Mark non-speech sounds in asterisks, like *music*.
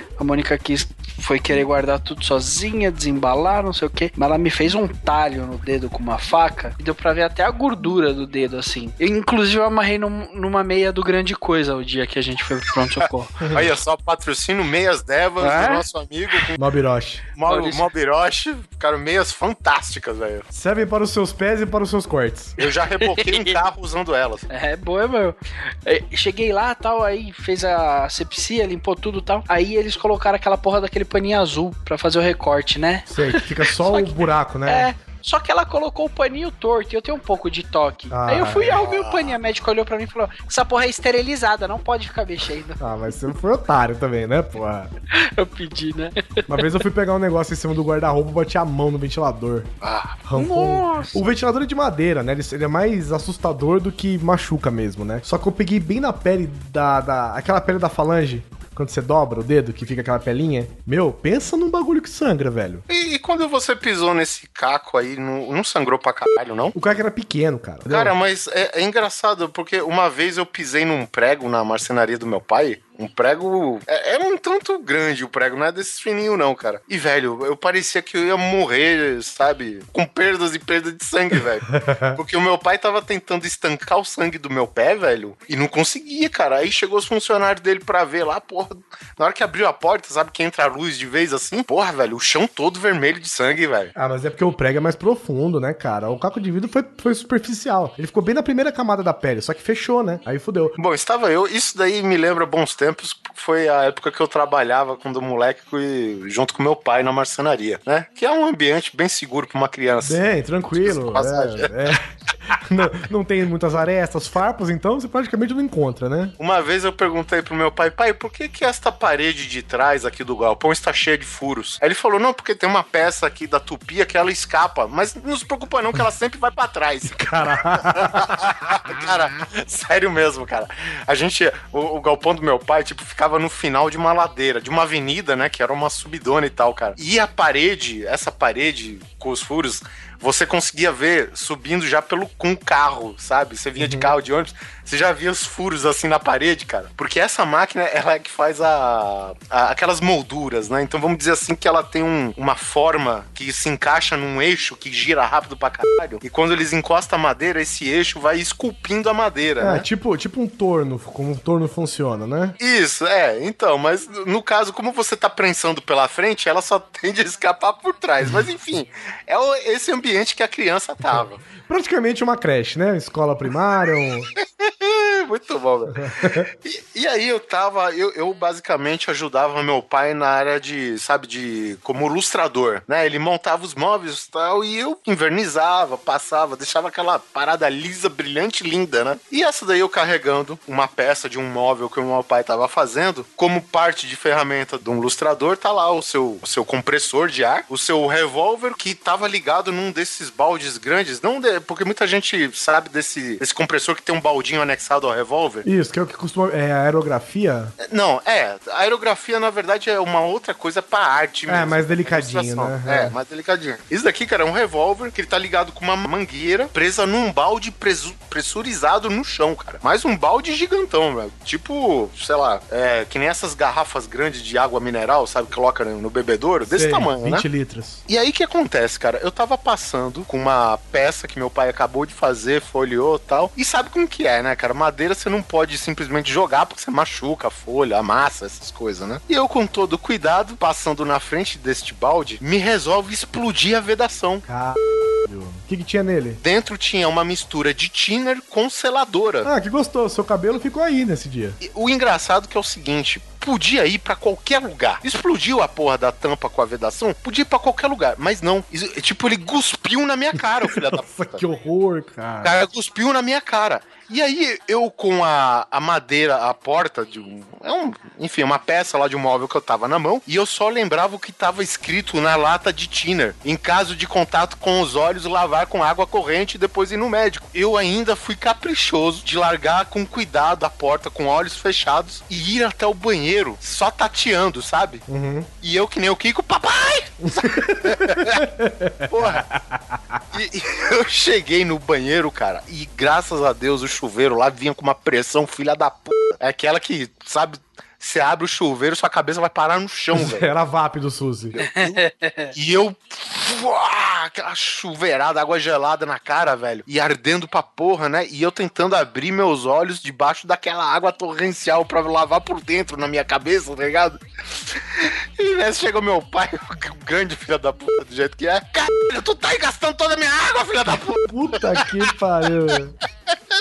A Mônica quis, foi querer guardar tudo sozinha, desembalar, não sei o que. Mas ela me fez um talho no dedo com uma faca e deu pra ver até a gordura do dedo, assim. Eu, inclusive, eu amarrei num- numa meia do Grande Coisa o dia que a gente foi pro pronto-socorro. *laughs* Olha só, patrocínio Meias Devas É? do nosso amigo com Maurício. Malbiroche. Ficaram meias fantásticas, velho. Servem para os seus pés e para os seus cortes. Eu já reboquei um carro usando elas. *laughs* É, boa, meu. É, Cheguei lá, tal, aí fez a sepsia, limpou tudo tal. Aí eles colocaram aquela porra daquele paninho azul pra fazer o recorte, né? Sei, que fica só, *laughs* Só o que- buraco, né? É. Só que ela colocou o paninho torto e eu tenho um pouco de toque. Ah. Aí eu fui e arrumei o paninho. A médica olhou pra mim e falou: Essa porra é esterilizada, não pode ficar mexendo. Ah, mas você foi otário também, né, porra? *laughs* Eu pedi, né? Uma vez eu fui pegar um negócio em cima do guarda-roupa e bati a mão no ventilador. Ah, um- Nossa. O ventilador é de madeira, né? Ele, ele é mais assustador do que machuca mesmo, né? Só que eu peguei bem na pele da, da. aquela pele da falange. Quando você dobra o dedo, que fica aquela pelinha. Meu, pensa num bagulho que sangra, velho. E, e quando você pisou nesse caco aí, não, não sangrou pra caralho, não? O que era pequeno, cara. entendeu? Cara, mas é, é engraçado, porque uma vez eu pisei num prego na marcenaria do meu pai. Um prego. É, era um tanto grande o prego, não é desses fininhos, não, cara. E, velho, eu parecia que eu ia morrer, sabe? Com perdas e perdas de sangue, velho. *laughs* Porque o meu pai tava tentando estancar o sangue do meu pé, velho, e não conseguia, cara. Aí chegou os funcionários dele pra ver lá, porra. Na hora que abriu a porta, sabe que entra a luz de vez assim? Porra, velho, o chão todo vermelho de sangue, velho. Ah, mas é porque o prego é mais profundo, né, cara? O caco de vidro foi, foi superficial. Ele ficou bem na primeira camada da pele, só que fechou, né? Aí fudeu. Bom, estava eu. Isso daí me lembra bons tempos. Foi a época que eu trabalhava quando moleque e- junto com meu pai na marcenaria, né? Que é um ambiente bem seguro pra uma criança. Bem, tranquilo. É, é. *laughs* Não, não tem muitas arestas, farpas, então você praticamente não encontra, né? Uma vez eu perguntei pro meu pai, pai, por que que esta parede de trás aqui do galpão está cheia de furos? Aí ele falou, não, porque tem uma peça aqui da tupia que ela escapa, mas não se preocupa não que ela sempre vai pra trás. *laughs* Caralho. *laughs* cara, sério mesmo, cara. A gente, o, o galpão do meu pai, tipo, ficava no final de uma ladeira, de uma avenida, né, que era uma subidona e tal, cara. E a parede, essa parede com os furos, você conseguia ver subindo já pelo com o carro, sabe? Você vinha de carro de ônibus, você já via os furos assim na parede, cara. Porque essa máquina, ela é que faz a, a- aquelas molduras, né? Então vamos dizer assim que ela tem um- uma forma que se encaixa num eixo que gira rápido pra caralho. E quando eles encostam a madeira, esse eixo vai esculpindo a madeira, É, né? tipo, tipo um torno, como um torno funciona, né? Isso, é, então, mas no caso, como você tá prensando pela frente, ela só *laughs* tende a escapar por trás. Mas enfim, é esse ambiente que a criança tava. *laughs* Praticamente uma creche, né? Escola primária, um... *laughs* *laughs* Muito bom, velho. E, e aí eu tava, eu, eu basicamente ajudava meu pai na área de, sabe, de como ilustrador, né? Ele montava os móveis e tal, e eu invernizava, passava, deixava aquela parada lisa, brilhante, linda, né? E essa daí eu carregando uma peça de um móvel que o meu pai tava fazendo, como parte de ferramenta de um ilustrador, tá lá o seu, o seu compressor de ar, o seu revólver que tava ligado num desses baldes grandes, não de- porque muita gente sabe desse, desse compressor que tem um baldinho anexado ao revólver. Isso, que é o que costuma... É a aerografia. Não, é. A aerografia, na verdade, é uma outra coisa pra arte É, mais delicadinho, Ilustração. né? É, É. mais delicadinho. Isso daqui, cara, é um revólver que ele tá ligado com uma mangueira presa num balde pressurizado no chão, cara. Mais um balde gigantão, velho. Tipo, sei lá, é, que nem essas garrafas grandes de água mineral, sabe? Que coloca no bebedouro, desse Sei, tamanho, 20 né? litros. E aí o que acontece, cara? Eu tava passando com uma peça que meu pai acabou de fazer, folheou e tal. E sabe como que é, né, cara? Madeira você não pode simplesmente jogar porque você machuca a folha, amassa, essas coisas, né? E eu, com todo cuidado, passando na frente deste balde, me resolve explodir a vedação. Caralho. O que, que tinha nele? Dentro tinha uma mistura de thinner com seladora. Ah, que gostoso. Seu cabelo ficou aí nesse dia. E O engraçado que é o seguinte, podia ir pra qualquer lugar. Explodiu a porra da tampa com a vedação, podia ir pra qualquer lugar, mas não. Isso- tipo, ele cuspiu na minha cara, o filho da puta. que horror, O cara. cara cuspiu na minha cara. E aí eu com a, a madeira, a porta de um, é um. Enfim, uma peça lá de um móvel que eu tava na mão. E eu só lembrava o que tava escrito na lata de Tiner. Em caso de contato com os olhos, lavar com água corrente e depois ir no médico. Eu ainda fui caprichoso de largar com cuidado a porta com olhos fechados e ir até o banheiro só tateando, sabe? E eu que nem o Kiko, papai! *laughs* Porra. E, e eu cheguei no banheiro, cara, e graças a Deus o chuveiro lá vinha com uma pressão filha da p. É aquela que, sabe, você abre o chuveiro, sua cabeça vai parar no chão, *laughs* velho. Era VAP do Suzy. E eu. Uá, aquela chuveirada, água gelada na cara, velho. E ardendo pra porra, né? E eu tentando abrir meus olhos debaixo daquela água torrencial pra lavar por dentro na minha cabeça, tá ligado? *laughs* E nessa chegou meu pai, *laughs* o grande filho da puta, do jeito que é. Caralho, tu tá aí gastando toda a minha água, filha da puta! Puta que pariu. velho.